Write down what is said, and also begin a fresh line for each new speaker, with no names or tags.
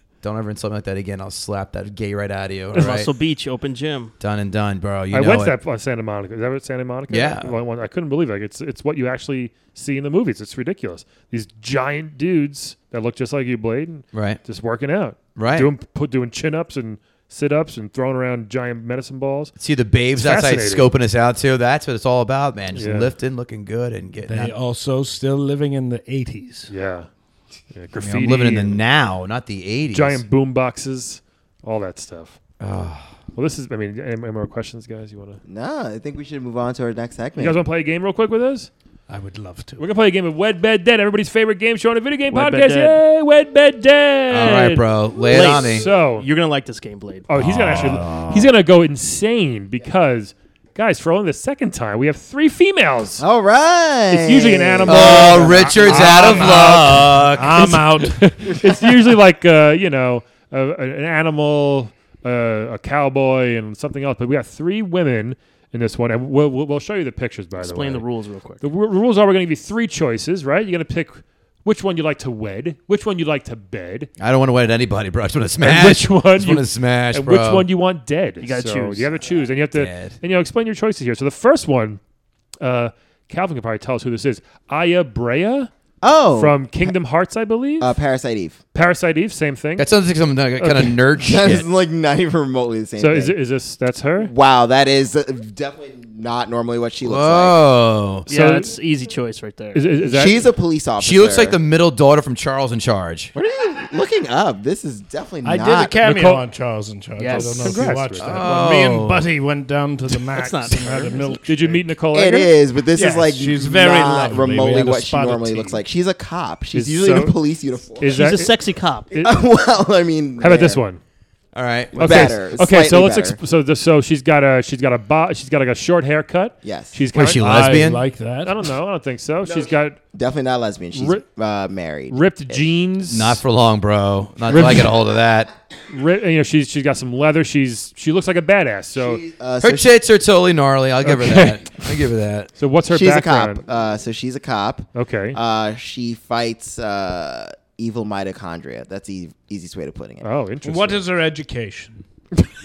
Don't ever insult me like that again. I'll slap that gay right out of you. All right.
Muscle Beach Open Gym.
done and done, bro. You
I
know
went
it.
to that on Santa Monica. Is that what Santa Monica? is?
Yeah.
The one- one- I couldn't believe it. It's it's what you actually see in the movies. It's ridiculous. These giant dudes that look just like you, Blade, and
Right.
just working out,
Right.
Doing put, doing chin ups and sit ups and throwing around giant medicine balls.
See the babes
It's
outside
fascinating.
scoping us out too. That's what it's all about, man. Just
Yeah.
lifting, looking good, and getting.
They
Out.
also still living in the 80s.
Yeah, yeah
I mean,
graffiti.
I'm living in the
and
now, not the '80s.
giant boom boxes, all that stuff.
Oh,
Well, this is. I mean, any, any more questions, guys? You want to?
No, I think we should move on to our next
You
segment.
guys want to play a game real quick with us?
I would love to.
We're gonna play a game of Wed Bed Dead, everybody's favorite game show on a video game
Wed, Bed,
podcast.
Dead.
Yay, Wed Bed Dead!
all right, bro. Lay it on me.
So
You're gonna like this game, Blade.
Oh, he's gonna actually he's gonna go insane because guys, for only the second time, we have three females.
All right. Uh,
It's usually an animal.
Oh, Richard's out of luck.
I'm out.
it's usually like uh, you know a, a- an animal, uh, a cowboy, and something else. But we have three women in this one, and we'll, we'll, we'll show you the pictures. By
Explain
the
the
way,
rules real quick.
the ru- rules are: we're gonna give you three choices, right? You're gonna pick which one you like to wed, which one you like to bed,
I don't want to wed anybody, bro. I just want to
and
smash.
which one
I just
you-
want to smash,
and
bro.
which one you want dead. You
gotta choose.
You gotta choose, and you have to
Dead.
and you know explain your choices here. So the first one, uh, Calvin can probably tell us who this is. Aya Brea
Oh, from
from Kingdom Hearts, I believe.
uh, Parasite Eve.
Parasite Eve, same thing.
That sounds like some kind of nerd
That is
shit.
like not even remotely the same.
So
thing.
is, it- is this that's her?
Wow, that is uh, definitely not normally what she looks
Whoa.
yeah,
so-
that's easy choice right there.
Is, is, is
like.
that
She's a police officer.
She looks like the middle daughter from Charles in Charge.
What are you looking up? This is definitely
I
not.
did a cameo
Nicole-
on Charles and Charles.
Yes.
I don't know if you
Congrats,
watched
Richard.
that. When me
Oh.
and Buddy went down to the Max
not
and had a milk.
Did you meet Nicole?
It
Eggert?
is, but this
Yes,
is like
she's very
not
lovely. We
remotely
had a
what she
spotted
normally
team.
looks like. She's a cop. She's
Is
usually in
so-
a police uniform.
Is
She's
that,
a sexy cop.
is- how
well, I mean,
about this one?
All right.
Okay,
Better,
s- Okay, so
slightly
let's
better.
exp- so the, so she's got a she's got a bo- she's got like a short haircut.
Yes.
she's got.
Was she lesbian?
I like that.
I don't know. I don't think so. she's got
Definitely not lesbian. She's
Ri-
uh, married.
ripped jeans.
Not for long, bro. Not till I get a hold of that.
ri- you know she's she's got some leather. She's she looks like a badass. So
She- uh,
Her
so
tits are totally gnarly. I'll give her that. I'll give her that.
so what's her
she's a
background?
cop. Uh, so she's a cop.
okay.
Uh, she fights uh, evil mitochondria. That's the easiest way to putting it.
oh, interesting.
What is her education?